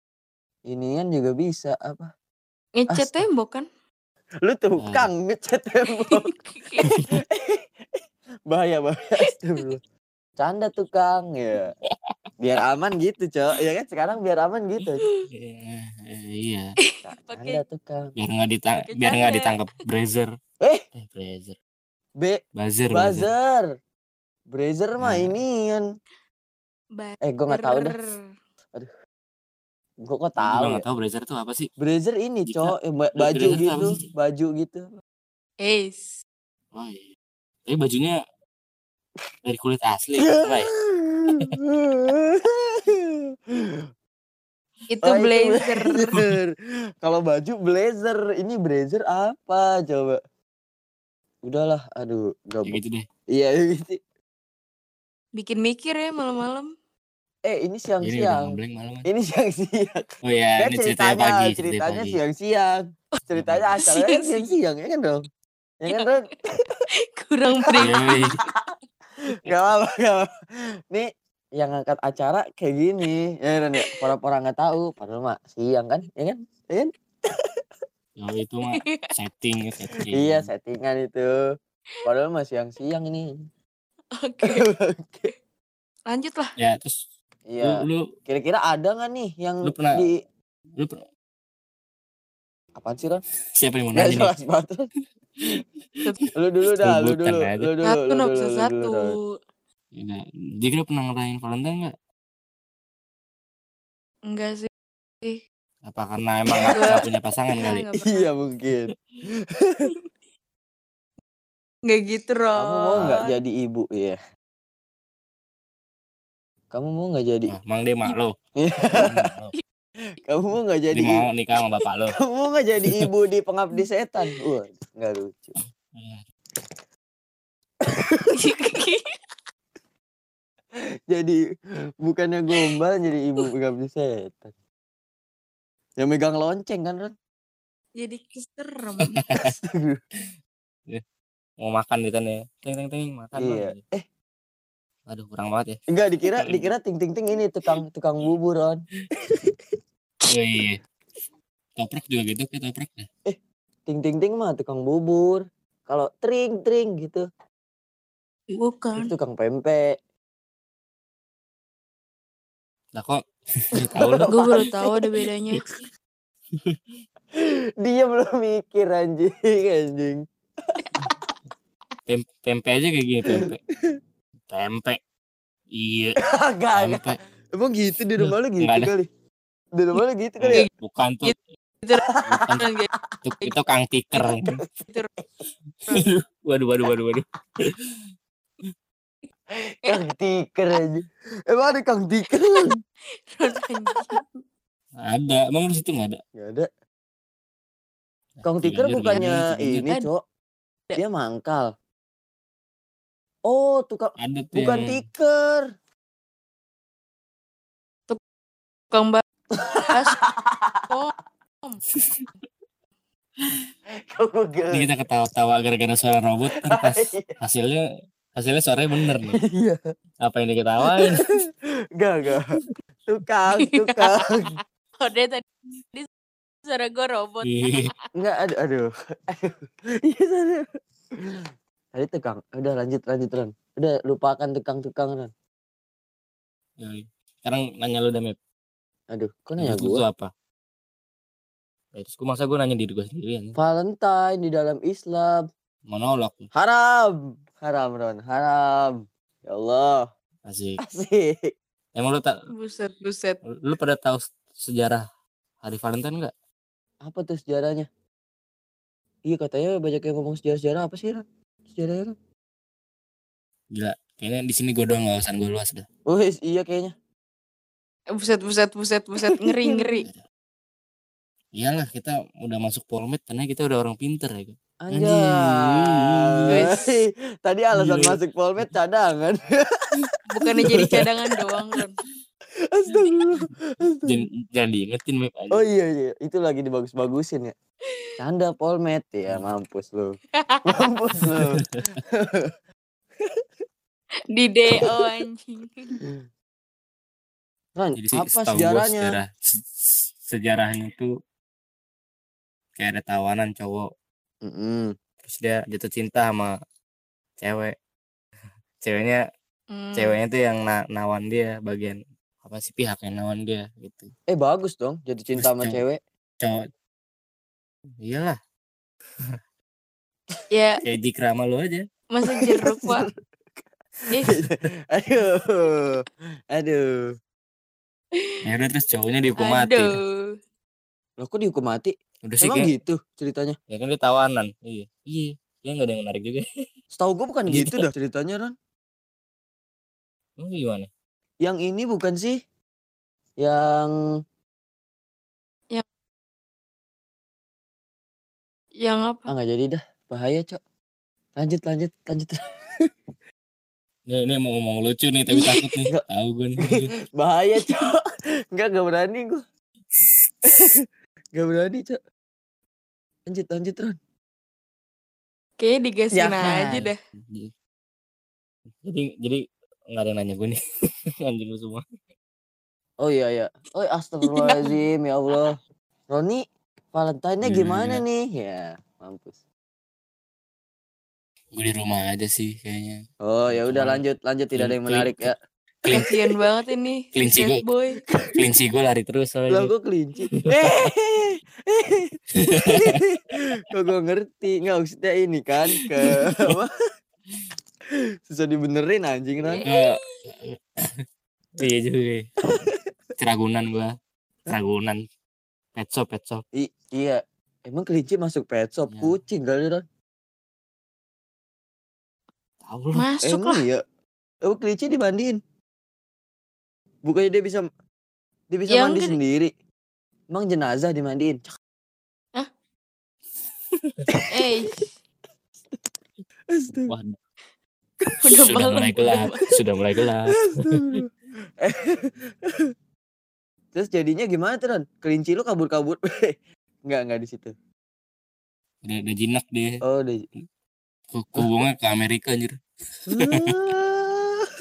Inian juga bisa apa? Ngecat Astaga. tembok kan? Lu tukang ngecet tembok. bahaya bahaya. Astagfirullah. Canda tukang ya. Biar aman gitu, Cok. Ya kan sekarang biar aman gitu. Iya, iya Pakai- Canda tukang. biar nggak ditang Pakai biar nggak canda. ditangkap brazer Eh? eh brazer B buzzer buzzer buzzer. Buzzer mah Nah. inian. Bader. Eh gue nggak tahu deh. Gue kok tahu tahu. nggak Ya. tahu brazer itu apa sih Blazer ini Jika- cowok eh, ba- Bla- baju blazer tuh apa gitu, sih? baju gitu. Eis. oh, iya. tapi bajunya dari kulit asli Iya. ya? Rai. Itu Oh, itu blazer. blazer. Kalau baju blazer, ini blazer apa coba? Udahlah, aduh, Ya gabut. gitu deh Iya, gitu. Bikin mikir ya malam-malam. Eh, ini ini udah siang-siang. ngeblank malam Ini siang-siang. oh ya Kan ini ceritanya ceritanya, pagi ceritanya ceritanya pagi siang-siang. Ceritanya acaranya kan Siang-siang. siang-siang, ya kan dong? Ya kan, Ren? Kurang Iya. break. Yoi. Gak apa-apa, gak apa-apa. Nih yang ngangkat acara kayak gini, ya kan ya. Orang-orang nggak tahu, padahal mah siang kan, ya kan? Yoi, Oh, itu mah setting ya, setting Iya settingan itu. Padahal mah siang-siang ini. Oke. Lanjut lah. ya terus Iya. Lu, lu, Kira-kira ada nggak nih yang Lu pernah- di lu per- apaan sih Ron? siapa yang mau Nggak nanya? nih? jelas banget. lu dulu dah, lu Sebutkan dulu, aja. lu dulu, Satu lu Nob, dulu, lu satu. dulu, Ron. Iya. Jadi lu pernah ngerayain Valentine nggak? Enggak sih. Apa karena emang nggak nggak punya pasangan kali? Enggak pernah. Iya mungkin. Enggak gitu, Ron. Kamu mau nggak jadi ibu ya? Kamu mau nggak jadi? Nah, Mang Dema lo. Iya. Kamu mau nggak jadi? Jadi mau nikah sama bapak lo. Kamu mau nggak jadi ibu di pengabdi setan? Wah, nggak lucu. Jadi bukannya gombal jadi ibu pengabdi setan. Yang megang lonceng kan Ron? Jadi keserem. Mau makan gitu nih. Teng teng teng makan. lo. Iya. Eh, Aduh kurang banget ya. enggak dikira dikira ting ting ting ini tukang tukang bubur Ron. Oh, iya. Toprak juga gitu kayak toprak ya. Ting ting ting mah tukang bubur. Kalau tring tring gitu Bukan. itu tukang pempek. Lah kok tahu lo? Gue baru tahu ada bedanya. Dia belum mikir anjing anjing. Tem tempe aja kayak gini tempe. Tempe. Iya, Agak agak. tempe. Emang gitu di rumah lu gitu Nggak ada. Iya. kali. Di rumah lu gitu kali. ya? Bukan tuh. Iya. Bukan itu, itu Kang Tiker. waduh, waduh, waduh, waduh. Kang tiker aja. Emang ada kang tiker? Ada, emang di situ nggak ada. Gak ada. Kang Iya, tiker iya, iya, bukannya iya, iya. ini Ada. cok. ya. Dia mangkal. Oh tukang. Ada tuh. Bukan yang- tiker. Kang Bas. Oh, Kamu Ini geli. kita ketawa-tawa gara-gara suara robot kan pas hasilnya hasilnya suaranya bener nih. Iya. Apa yang diketawain? Gak gak. Tukang Iya. tukang. Oh, dia tadi tadi suara gue robot. Ih, Enggak aduh aduh. Aduh. Iya aduh. Tadi tukang. Udah lanjut lanjut Ron. Udah lupakan tukang-tukang Ron. yoi. Sekarang nanya lu Damit. Aduh, kok nanya Menurut lu gue? tuh apa? Ya, terus gue masa gue nanya diri gue sendiri ya. Valentine di dalam Islam Monolog. haram, haram Ron, haram. Ya Allah, Asik. asik. Emang lu tak Buset, buset. lu pada tahu s- sejarah hari Valentine nggak? Apa tuh sejarahnya? Iya katanya banyak yang ngomong sejarah-sejarah apa sih Ron? Sejarahnya Ron? Gila. Kayaknya di sini gue doang wawasan gue luas dah. Wih, iya kayaknya. Buset, buset, buset, buset. Ngeri, ngeri. Iyalah kita udah masuk polmed karena kita udah orang pinter ya. kan. Anjay. Wis. Tadi alasan Iya. masuk kan? Polmed cadangan. Bukannya jadi cadangan doang, Ron. Astagfirullah. Jangan, jangan diingetin Mep aja. Oh iya iya, itu lagi dibagus-bagusin ya. Canda Polmed ya, mampus lu. Mampus lu. Di DO anjing. Ron, Jadi sih, apa setahu gua sejarahnya? Sejarah, se- se- sejarahnya itu kayak ada tawanan cowok, Mm-mm. terus dia jatuh cinta sama cewek. Ceweknya, Hmm. ceweknya tuh yang na- nawan dia bagian apa sih pihak yang nawan dia gitu. Eh bagus dong jadi cinta sama Terus cewek. Cowok Iyalah, Ya, kayak Jikra sama lu aja. masa jeruk, Pak. Ih, aduh. Aduh. Ya udah terus cowoknya dihukum mati. aduh. Loh kok dihukum mati? Udah sih Emang kayak, gitu ceritanya? ya kan dia tawanan. Iya. Iya, dia enggak ada yang menarik juga. Setahu gue bukan Gitu. gitu dah ceritanya Ron. Lu gimana? Yang ini bukan sih? Yang Yang apa? ah nggak jadi dah. Bahaya, Cok. Lanjut lanjut lanjut. Ini, ini mau ngomong lucu nih Iya. tapi takut nih. Tahu gue nih. Bahaya, Cok. Enggak enggak berani gue. Enggak berani, Cok. Lanjut lanjut Ron. Kayaknya digasin Jangan. aja dah. Jadi- jadi jadi nggak ada yang nanya gue nih anjing lu semua Oh iya iya. Oh astagfirullahaladzim ya Allah. Roni, Valentine-nya Iya, gimana iya. nih? Ya, mampus. gue di rumah aja sih kayaknya Oh ya udah Cuman Oh, ya lanjut lanjut tidak ada yang klik- menarik ya. Kelinci. Kasian banget ini. Kelinci Jack gue. boy. kelinci gue lari terus Lah soalnya gue kelinci. Hehehe. Eh, Kok gue ngerti nggak maksudnya ini kan ke apa? susah dibenerin anjing kan. Eh, Gua- iya ya. juga ceragunan gue ceragunan pet shop pet shop I- iya. Emang kelinci masuk pet shop Iya. kucing kali Ron? tahu lu Masuk lah. Emang iya. Emang kelinci dimandiin. Bukannya dia bisa dia bisa Ya, mandi enggak. sendiri. Emang jenazah dimandiin. Cak, Eh, astaga, Wah, udah sudah malam. mulai udah gelap sudah mulai gelap astaga. Eh, Terus jadinya gimana tuh Ron? Kelinci lu kabur-kabur. Enggak, enggak di situ. udah, udah jinak dia Oh, udah. Ku- kubungnya ke Amerika anjir Ah.